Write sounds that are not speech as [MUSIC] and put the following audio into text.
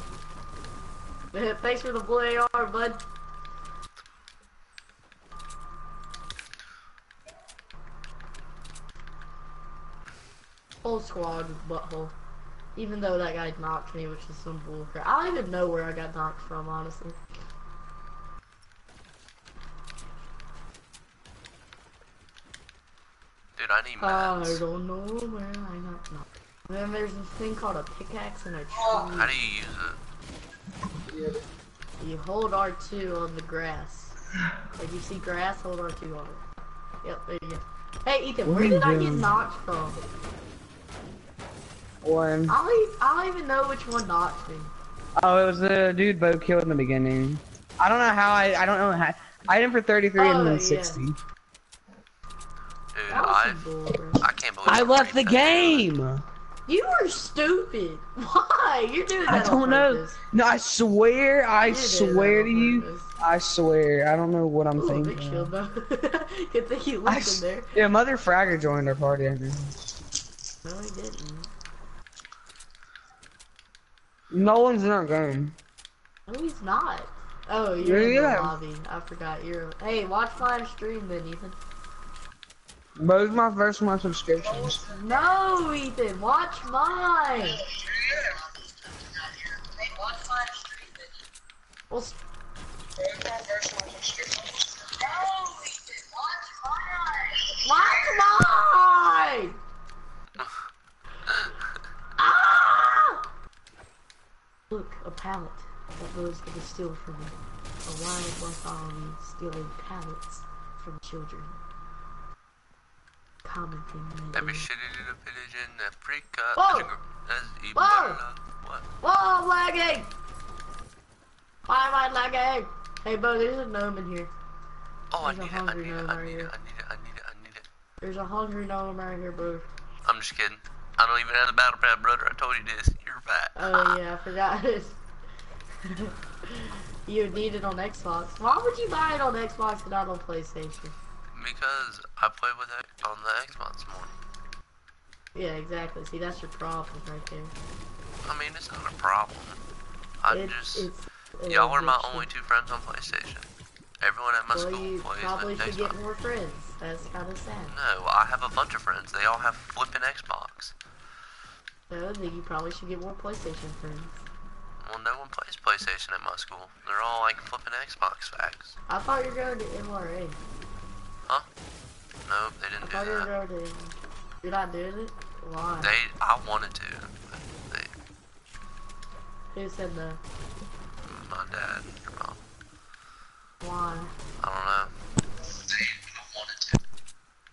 [LAUGHS] Thanks for the blue AR, bud. Whole squad butthole. Even though that guy knocked me, which is some bullcrap. I don't even know where I got knocked from, honestly. Dude, I need I don't know where I got knocked. Then there's this thing called a pickaxe and a tree. How do you use it? You hold R2 on the grass. If you see grass, hold R2 on it. Yep, there you go. Hey Ethan, What where did I get doing? knocked from? One. I don't, e- I don't even know which one knocked me. Oh, it was the dude Beau killed in the beginning. I don't know how I. I don't know how. I hit him for 33 Oh, and then yeah. 60. Dude, That was I, bull. I can't believe I left the raped that game. You are stupid. [LAUGHS] Why? You're doing that I don't know. purpose. No, I swear, I You're swear to you, purpose. I swear, I don't know what I'm Ooh, thinking. big shield though. [LAUGHS] Good thing you I looked s- in there. Yeah, Mother Fragger joined our party. I think. No, he didn't. Nolan's in our game. No, he's not. Oh, you're in Yeah. the lobby. I forgot. You're. Hey, watch live stream then, Ethan. Both my first month subscriptions. No, Ethan, watch mine. Watch mine. [LAUGHS] ah! Look, a pallet that Rose gonna steal from. A wild Bartholomew stealing pallets from children. Every lately. shitty little village in Africa. Whoa! Whoa! What? Whoa, I'm lagging! Why am I lagging? Hey, Beau, there's a gnome in here. Oh, I There's a need it. I need it. I right need it. I need it. I need it. I need it. There's a hungry gnome right here, bro. I'm just kidding. I don't even have the battle pad, brother. I told you this. You're fat. Oh yeah, I forgot [LAUGHS] it. [LAUGHS] you need it on Xbox. Why would you buy it on Xbox and not on PlayStation? Because I play with it on the Xbox more. Yeah, exactly. See, that's your problem right there. I mean, it's not a problem. I It's- just y'all are my only two friends on PlayStation. Everyone at my Well, school you plays probably should Xbox. get more friends. That's kind of sad. No, I have a bunch of friends. They all have flipping Xbox. So then you probably should get more PlayStation friends. Well, no one plays PlayStation at my school. They're all like flipping Xbox fags. I thought you were going to MRA. No, they didn't thought do that. to. You're not doing it. Why? They, I wanted to. but They, Who said that? my dad, your mom. Why? I don't know. They, I wanted to.